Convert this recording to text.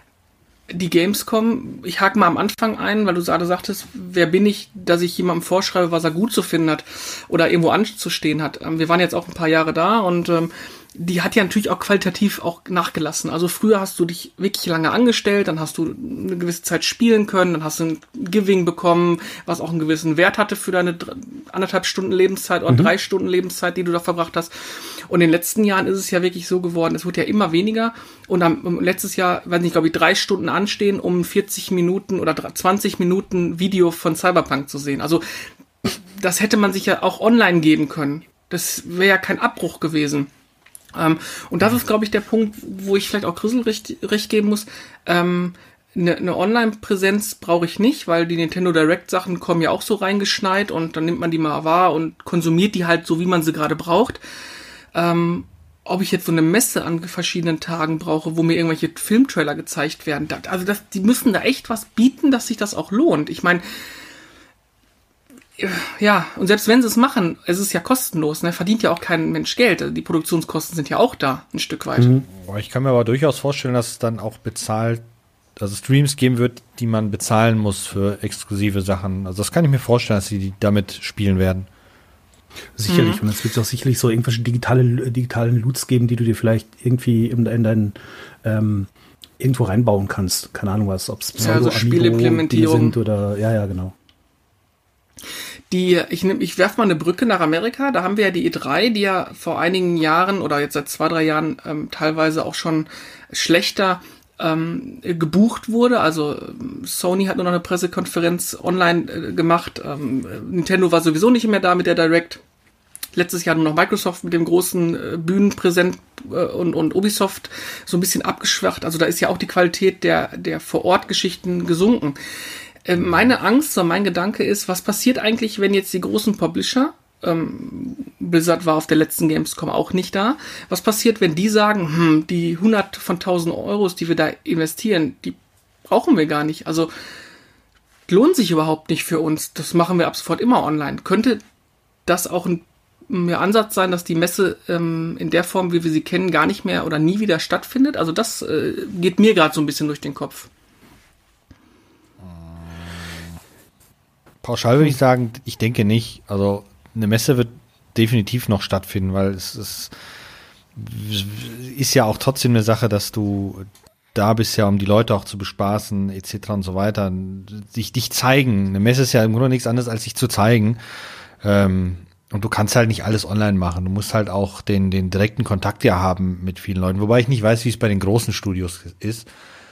Die Gamescom, ich hake mal am Anfang ein, weil du gerade sagtest, wer bin ich, dass ich jemandem vorschreibe, was er gut zu finden hat oder irgendwo anzustehen hat. Ähm, wir waren jetzt auch ein paar Jahre da und ähm, die hat ja natürlich auch qualitativ auch nachgelassen. Also früher hast du dich wirklich lange angestellt, dann hast du eine gewisse Zeit spielen können, dann hast du ein Giving bekommen, was auch einen gewissen Wert hatte für deine anderthalb Stunden Lebenszeit oder mhm. drei Stunden Lebenszeit, die du da verbracht hast. Und in den letzten Jahren ist es ja wirklich so geworden, es wird ja immer weniger. Und am, letztes Jahr, weiß nicht, glaube ich, drei Stunden anstehen, um 40 Minuten oder 20 Minuten Video von Cyberpunk zu sehen. Also das hätte man sich ja auch online geben können. Das wäre ja kein Abbruch gewesen. Ähm, und das ist, glaube ich, der Punkt, wo ich vielleicht auch Grissel recht, recht geben muss. Ähm, eine, eine Online-Präsenz brauche ich nicht, weil die Nintendo Direct-Sachen kommen ja auch so reingeschneit und dann nimmt man die mal wahr und konsumiert die halt so, wie man sie gerade braucht. Ähm, ob ich jetzt so eine Messe an verschiedenen Tagen brauche, wo mir irgendwelche Filmtrailer gezeigt werden, also das, die müssen da echt was bieten, dass sich das auch lohnt. Ich meine, ja, und selbst wenn sie es machen, es ist ja kostenlos, ne? Verdient ja auch kein Mensch Geld. Also die Produktionskosten sind ja auch da, ein Stück weit. Mhm. Ich kann mir aber durchaus vorstellen, dass es dann auch bezahlt also Streams geben wird, die man bezahlen muss für exklusive Sachen. Also das kann ich mir vorstellen, dass sie damit spielen werden. Sicherlich. Mhm. Und es wird auch sicherlich so irgendwelche digitale, digitalen Loots geben, die du dir vielleicht irgendwie in, in deinen ähm, irgendwo reinbauen kannst. Keine Ahnung was, ob es ja, also Spielimplementierung sind oder ja, ja, genau. Die, ich nehme, ich werfe mal eine Brücke nach Amerika. Da haben wir ja die E3, die ja vor einigen Jahren oder jetzt seit zwei, drei Jahren ähm, teilweise auch schon schlechter ähm, gebucht wurde. Also Sony hat nur noch eine Pressekonferenz online äh, gemacht. Ähm, Nintendo war sowieso nicht mehr da mit der Direct. Letztes Jahr nur noch Microsoft mit dem großen äh, Bühnenpräsent äh, und, und Ubisoft so ein bisschen abgeschwacht. Also da ist ja auch die Qualität der, der Vor-Ort-Geschichten gesunken. Äh, meine Angst oder mein Gedanke ist, was passiert eigentlich, wenn jetzt die großen Publisher, ähm, Blizzard war auf der letzten Gamescom auch nicht da, was passiert, wenn die sagen, hm, die 100 von 1000 Euros, die wir da investieren, die brauchen wir gar nicht. Also lohnt sich überhaupt nicht für uns. Das machen wir ab sofort immer online. Könnte das auch ein mir Ansatz sein, dass die Messe ähm, in der Form, wie wir sie kennen, gar nicht mehr oder nie wieder stattfindet? Also das äh, geht mir gerade so ein bisschen durch den Kopf. Pauschal würde ich sagen, ich denke nicht. Also eine Messe wird definitiv noch stattfinden, weil es ist, ist ja auch trotzdem eine Sache, dass du da bist ja, um die Leute auch zu bespaßen, etc. und so weiter. Dich, dich zeigen. Eine Messe ist ja im Grunde nichts anderes, als sich zu zeigen. Ähm, und du kannst halt nicht alles online machen. Du musst halt auch den, den direkten Kontakt ja haben mit vielen Leuten. Wobei ich nicht weiß, wie es bei den großen Studios ist.